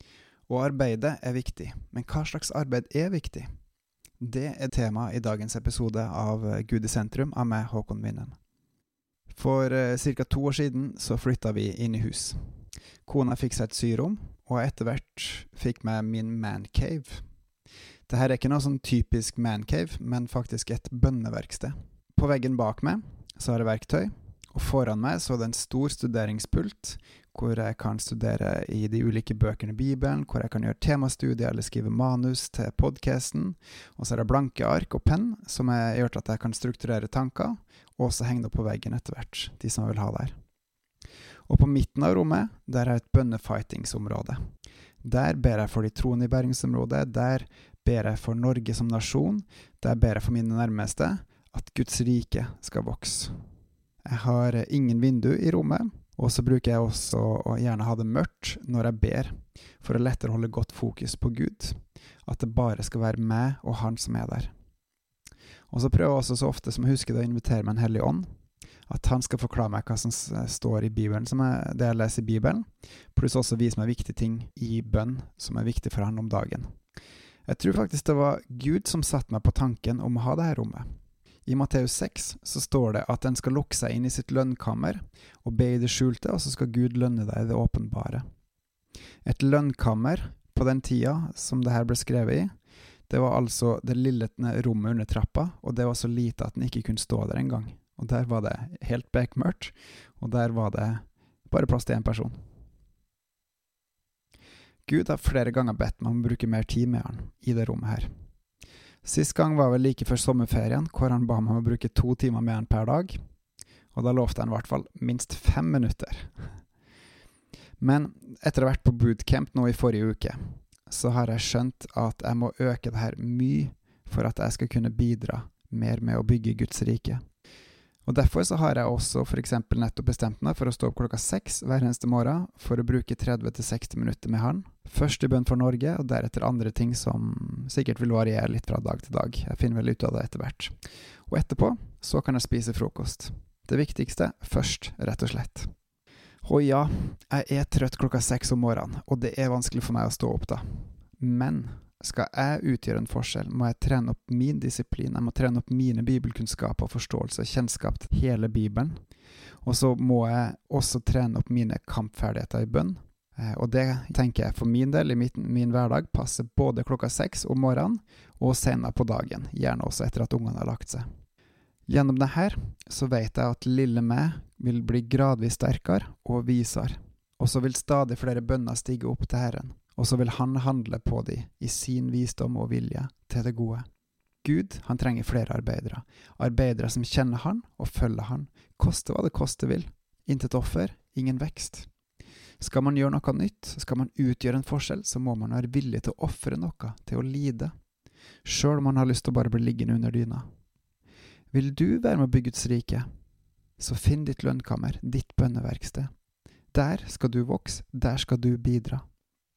Og arbeidet er viktig, men hva slags arbeid er viktig? Det er tema i dagens episode av Gud i sentrum av meg, Håkon Winnem. For eh, ca. to år siden så flytta vi inn i hus. Kona fikk seg et syrom, og etter hvert fikk meg min mancave. Dette er ikke noe sånn typisk mancave, men faktisk et bønneverksted. På veggen bak meg så har jeg verktøy, og foran meg så det en stor studeringspult hvor jeg kan studere i de ulike bøkene i Bibelen, hvor jeg kan gjøre temastudier eller skrive manus til podkasten. Og så er det blanke ark og penn som har gjort at jeg kan strukturere tanker, og så henge det opp på veggen etter hvert, de som vil ha der. Og på midten av rommet der er et bønnefightingsområde. Der ber jeg for de troende i bergensområdet, der ber jeg for Norge som nasjon, der ber jeg for mine nærmeste, at Guds rike skal vokse. Jeg har ingen vindu i rommet, og så bruker jeg også å gjerne ha det mørkt når jeg ber, for å lettere holde godt fokus på Gud, at det bare skal være meg og Han som er der. Og så prøver jeg også så ofte som jeg husker det å invitere meg en hellig ånd, at han skal forklare meg hva som står i Bibelen, er det jeg leser i Bibelen, pluss også vise meg viktige ting i bønn som er viktig for han om dagen. Jeg tror faktisk det var Gud som satte meg på tanken om å ha dette rommet. I Matteus 6 så står det at en skal lukke seg inn i sitt lønnkammer og be i det skjulte, og så skal Gud lønne deg i det åpenbare. Et lønnkammer på den tida som det her ble skrevet i, det var altså det lille rommet under trappa, og det var så lite at en ikke kunne stå der engang. Og der var det helt bekmørkt, og der var det bare plass til én person. Gud har flere ganger bedt meg om å bruke mer tid med han i det rommet her. Sist gang var vel like før sommerferien, hvor han ba meg om å bruke to timer med han per dag. Og da lovte han i hvert fall minst fem minutter. Men etter å ha vært på bootcamp nå i forrige uke, så har jeg skjønt at jeg må øke det her mye for at jeg skal kunne bidra mer med å bygge Guds rike. Og Derfor så har jeg også f.eks. nettopp bestemt meg for å stå opp klokka seks hver eneste morgen for å bruke 30-60 minutter med Han. Først i bønn for Norge, og deretter andre ting som sikkert vil variere litt fra dag til dag. Jeg finner vel ut av det etter hvert. Og etterpå så kan jeg spise frokost. Det viktigste først, rett og slett. Og ja, jeg er trøtt klokka seks om morgenen, og det er vanskelig for meg å stå opp da. Men skal jeg utgjøre en forskjell, må jeg trene opp min disiplin, jeg må trene opp mine bibelkunnskaper og forståelse, og kjennskap til hele Bibelen. Og så må jeg også trene opp mine kampferdigheter i bønn. Eh, og det tenker jeg for min del, i min, min hverdag, passer både klokka seks om morgenen og senere på dagen, gjerne også etter at ungene har lagt seg. Gjennom det her så vet jeg at lille meg vil bli gradvis sterkere og visere, og så vil stadig flere bønner stige opp til Herren og så vil han handle på de i sin visdom og vilje til det gode. Gud, han trenger flere arbeidere, arbeidere som kjenner han og følger han, koste hva det koste vil. Intet offer, ingen vekst. Skal man gjøre noe nytt, skal man utgjøre en forskjell, så må man være villig til å ofre noe, til å lide, sjøl om man har lyst til å bare bli liggende under dyna. Vil du være med å bygge Guds rike, så finn ditt lønnkammer, ditt bønneverksted. Der skal du vokse, der skal du bidra.